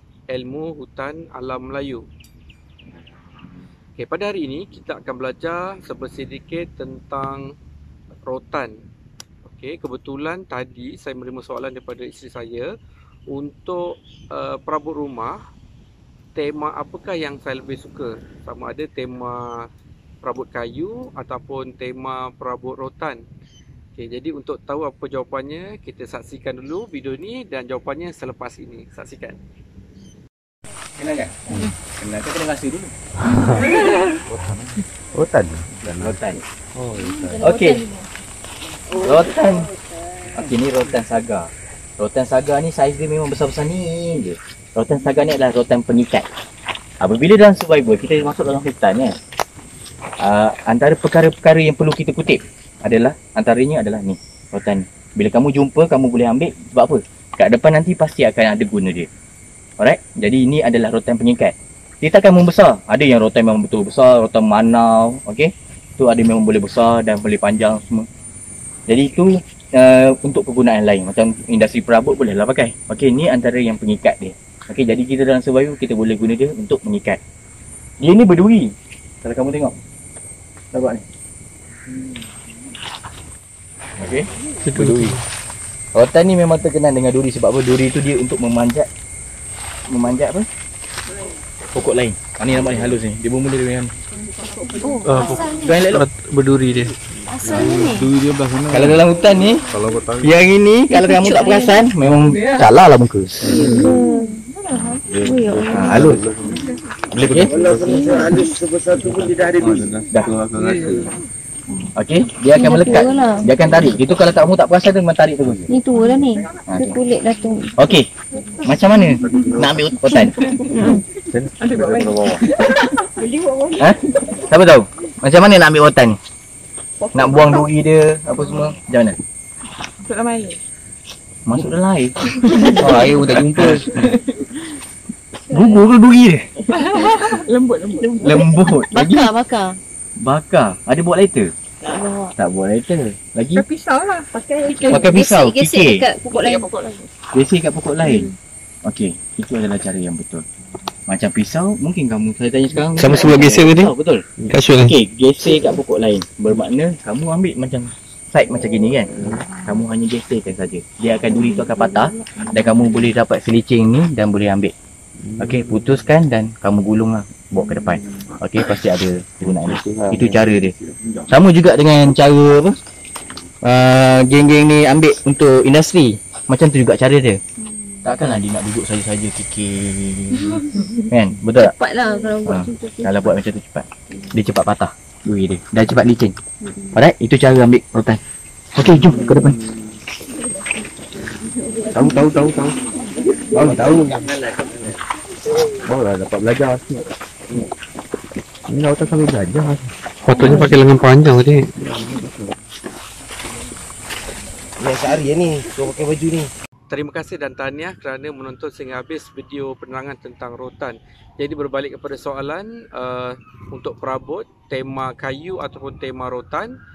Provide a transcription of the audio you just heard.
Ilmu Hutan Alam Melayu. Okay, pada hari ini kita akan belajar sedikit tentang rotan. Okay, kebetulan tadi saya menerima soalan daripada isteri saya untuk uh, perabot rumah tema apakah yang saya lebih suka sama ada tema perabot kayu ataupun tema perabot rotan. Okey, jadi untuk tahu apa jawapannya, kita saksikan dulu video ni dan jawapannya selepas ini. Saksikan. Kenal kan? Hmm. Kenal kan kena rasa dulu. rotan. Dan rotan. Oh, rotan. Okey. Rotan. Okey, ni rotan saga. Rotan saga ni saiz dia memang besar-besar ni je. Rotan saga ni adalah rotan pengikat. Apabila dalam survival kita masuk dalam hutan kan, uh, antara perkara-perkara yang perlu kita kutip adalah antaranya adalah ni rotan. Bila kamu jumpa kamu boleh ambil sebab apa? Kat depan nanti pasti akan ada guna dia. Alright? Jadi ini adalah rotan penyikat. Dia takkan membesar. Ada yang rotan memang betul besar, rotan manau, okey. Tu ada memang boleh besar dan boleh panjang semua. Jadi itu uh, untuk kegunaan lain macam industri perabot boleh lah pakai. Okey, ni antara yang pengikat dia. Okey, jadi kita dalam survival kita boleh guna dia untuk mengikat. Dia ni berduri. Kalau kamu tengok. Nampak ni? Okey. Itu duri. Rotan ni memang terkenal dengan duri sebab apa? Duri tu dia untuk memanjat memanjat apa? Pokok lain. Ha, ni nampak ni halus ni. Dia bermula dari mana? Oh, uh, Tuan elok berduri dia. Asalnya ni. Duri dia belah sana. Kalau dalam hutan ni, Kalau kau tahu. yang ini kalau kamu tak perasan memang calar lah muka. Hmm. Oh ya Allah. Boleh okey? Halus sebesar tu pun tidak ada. Dah. Rasa. Okey, dia akan melekat. lah. Dia akan tarik. Itu kalau kamu tak perasan dia memang tarik terus. Ni tua lah ni. Ha, Dia kulit dah tu. Okey. Macam mana nak ambil hutan? Daripada bawah. Ha? Siapa tahu? Macam mana nak ambil rotan ni? Nak buang duri dia, apa semua? Macam mana? Masuk dalam air. Masuk dalam air. Oh, air pun tak jumpa. Gugur ke duri dia? Lembut, lembut. Lembut. Lagi Bakar, bakar. bakar. Ada buat lighter? Tak bawa. Tak buat lighter. Lagi Pakai pisau lah. Pakai pakai pisau, Gesek, gesek dekat pokok lain. pokok lain. Gesek kat pokok lain. Okey, itu adalah cara yang betul. Macam pisau, mungkin kamu saya tanya sekarang. Sama sebab gesek tadi? Pisau, betul. Kan? Okey, gesek kat pokok lain. Bermakna kamu ambil macam side macam gini kan. Kamu hanya gesekkan saja. Dia akan duri tu akan patah dan kamu boleh dapat selicing ni dan boleh ambil. Okey, putuskan dan kamu gulung lah bawa ke depan. Okey, pasti ada kegunaan dia. Itu cara dia. Sama juga dengan cara apa? Uh, geng-geng ni ambil untuk industri. Macam tu juga cara dia. Takkanlah dia nak duduk saja-saja kikir. kan? Betul tak? Cepat lah kalau buat Ha. macam tu. Kalau buat macam tu cepat. Dia cepat patah duri dia. Dan cepat licin. Alright, itu cara ambil rotan. Okey, jom ke depan. Tahu tahu tahu tahu. Baru tahu. Baru lah dapat belajar sikit. Ini lautan sambil belajar. Fotonya pakai lengan panjang tadi. Yang sehari ni, kau pakai baju ni. Terima kasih dan tahniah kerana menonton sehingga habis video penerangan tentang rotan. Jadi berbalik kepada soalan uh, untuk perabot tema kayu ataupun tema rotan.